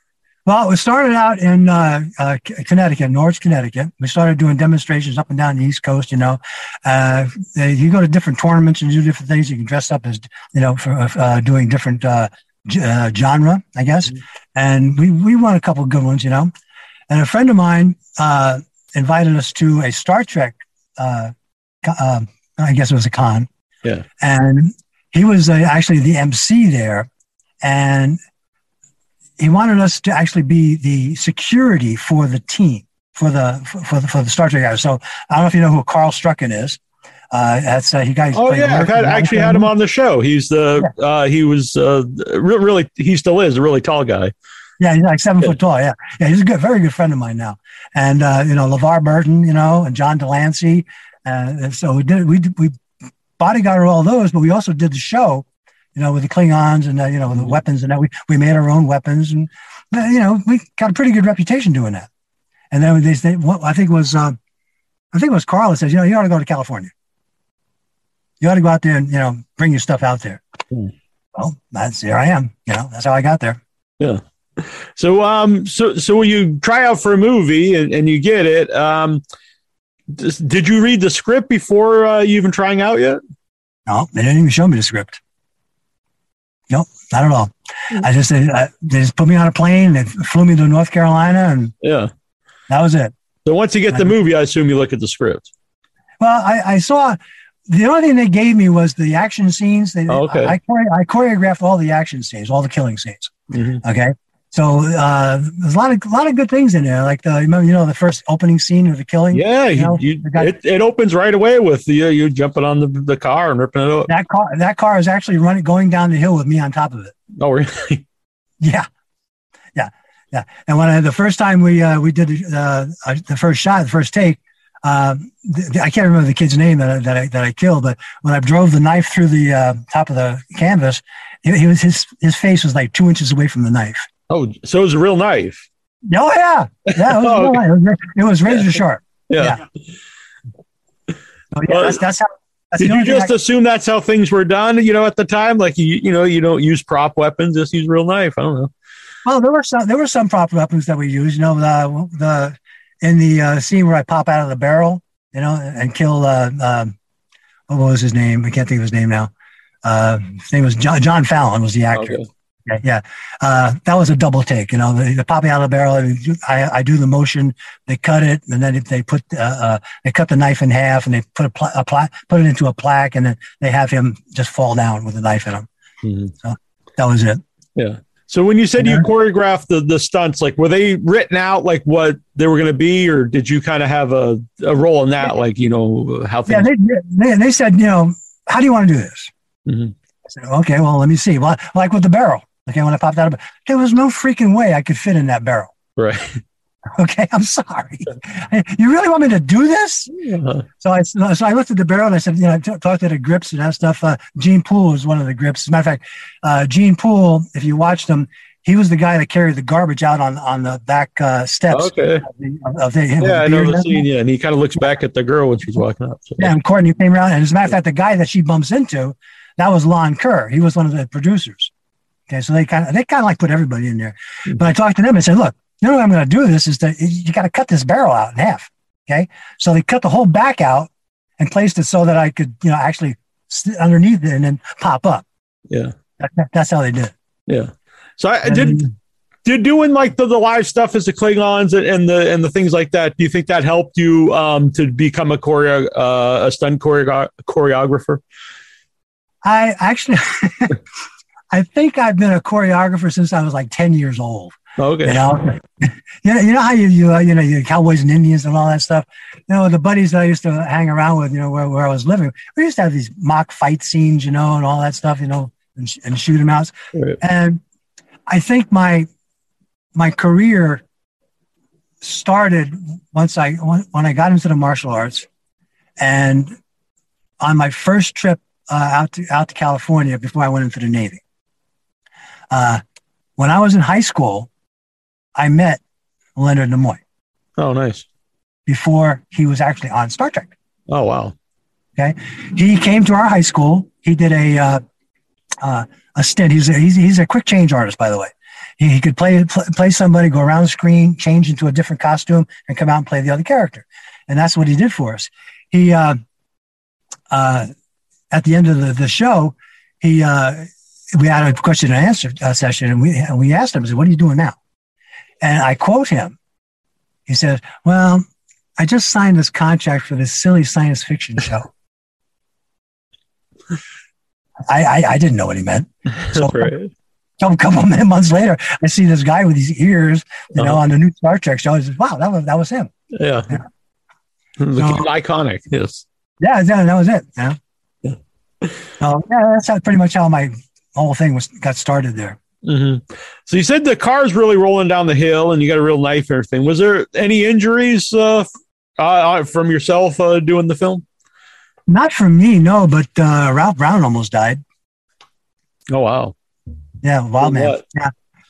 Well, it started out in uh, uh, Connecticut, Norwich, Connecticut. We started doing demonstrations up and down the East Coast. You know, uh, you go to different tournaments and do different things. You can dress up as, you know, for uh, doing different uh, uh, genre, I guess. Mm-hmm. And we we won a couple of good ones, you know. And a friend of mine invited us to a Star Trek. Uh, uh, I guess it was a con. Yeah. And he was uh, actually the MC there, and he wanted us to actually be the security for the team for the for the for the Star Trek guys. So I don't know if you know who Carl Struycken is. Uh, that's uh, he guys. Oh yeah, I've had, actually had him on the show. He's the yeah. uh, he was uh, really, really he still is a really tall guy. Yeah, he's like seven yeah. foot tall. Yeah, yeah, he's a good, very good friend of mine now. And uh, you know, LeVar Burton, you know, and John de Lancie. Uh, so we did we we bodyguarded all those, but we also did the show, you know, with the Klingons and uh, you know the mm-hmm. weapons and that. We we made our own weapons, and uh, you know, we got a pretty good reputation doing that. And then they, they I think was uh, I think it was Carl that says, you know, you ought to go to California. You ought to go out there and you know bring your stuff out there. Mm. Well, that's here I am. You know, that's how I got there. Yeah. So, um, so, so when you try out for a movie and, and you get it. Um, did you read the script before uh, you even trying out yet? No, they didn't even show me the script. Nope, not at all. Mm-hmm. I just uh, they just put me on a plane. They flew me to North Carolina, and yeah, that was it. So once you get the movie, I assume you look at the script. Well, I, I saw the only thing they gave me was the action scenes. They, oh, okay. I, I, I, choreographed all the action scenes, all the killing scenes. Mm-hmm. Okay. So uh, there's a lot of a lot of good things in there, like the you know the first opening scene of the killing. Yeah, you know, you, guy, it, it opens right away with you you jumping on the, the car and ripping it up. That car that car is actually running going down the hill with me on top of it. Oh really? Yeah, yeah, yeah. And when I, the first time we uh, we did uh, the first shot, the first take, uh, the, I can't remember the kid's name that I, that I, that I killed, but when I drove the knife through the uh, top of the canvas, he, he was his his face was like two inches away from the knife. Oh, so it was a real knife. Oh yeah, yeah, it was, oh, okay. it was, it was razor sharp. Yeah. yeah. So, yeah well, that's, that's how. That's did you just assume that's how things were done? You know, at the time, like you, you know, you don't use prop weapons, just use real knife. I don't know. Well, there were some there were some prop weapons that we used. You know, the the in the uh, scene where I pop out of the barrel, you know, and kill. Uh, um, what was his name? I can't think of his name now. Uh, his name was John, John Fallon was the actor. Okay. Yeah, yeah. Uh, that was a double take. You know, the, the popping out of the barrel. I, I do the motion. They cut it, and then they put uh, uh, they cut the knife in half, and they put a, pla- a pla- put it into a plaque, and then they have him just fall down with the knife in him. Mm-hmm. So that was it. Yeah. So when you said you choreographed the, the stunts, like were they written out like what they were going to be, or did you kind of have a, a role in that, like you know how things? Yeah, they, they, they said, you know, how do you want to do this? Mm-hmm. I said, okay, well, let me see. Well, like with the barrel, Okay, when I popped out of it, there was no freaking way I could fit in that barrel. Right. Okay, I'm sorry. you really want me to do this? Uh-huh. So I so I looked at the barrel and I said, you know, I t- talked to the grips and that stuff. Uh, Gene Pool was one of the grips. As a matter of fact, uh, Gene Pool, if you watched him, he was the guy that carried the garbage out on on the back uh, steps. Okay. Of the, of the, yeah, I know the scene. Yeah, and he kind of looks back at the girl when she's walking up. So. Yeah, and Courtney came around, and as a matter of fact, the guy that she bumps into, that was Lon Kerr. He was one of the producers. Okay, so they kind of they kind of like put everybody in there. Mm-hmm. But I talked to them and said, look, the only way I'm going to do this is that you got to cut this barrel out in half. Okay, so they cut the whole back out and placed it so that I could, you know, actually sit underneath it and then pop up. Yeah, that, that's how they did. It. Yeah. So I and, did. Did doing like the, the live stuff as the Klingons and, and the and the things like that. Do you think that helped you um, to become a choreo uh, a stunt choreo- choreographer? I actually I think I've been a choreographer since I was like 10 years old. Okay. You know, you know, you know how you, you, uh, you know, you cowboys and Indians and all that stuff. You know, the buddies that I used to hang around with, you know, where, where I was living, we used to have these mock fight scenes, you know, and all that stuff, you know, and, and shoot them out. Right. And I think my, my career started once I, when I got into the martial arts and on my first trip uh, out to, out to California before I went into the Navy. Uh, when I was in high school, I met Leonard Nimoy. Oh, nice. Before he was actually on Star Trek. Oh, wow. Okay. He came to our high school. He did a, uh, uh, a stint. He's a, he's, he's a quick change artist, by the way. He, he could play, play, play somebody, go around the screen, change into a different costume, and come out and play the other character. And that's what he did for us. He, uh, uh, at the end of the, the show, he, uh, we had a question and answer uh, session, and we and we asked him, "What are you doing now?" And I quote him. He says, "Well, I just signed this contract for this silly science fiction show. I, I, I didn't know what he meant. So right. a couple of months later, I see this guy with these ears, you uh-huh. know, on the new Star Trek show. I said, wow, that was that was him. Yeah. yeah. So, iconic. Yes. Yeah, yeah, that was it. Yeah. yeah. So yeah, that's pretty much how my whole thing was got started there. Mm-hmm. So you said the car's really rolling down the hill, and you got a real knife and everything. Was there any injuries uh, uh, from yourself uh, doing the film? Not from me, no. But uh, Ralph Brown almost died. Oh wow! Yeah, wild man. Yeah,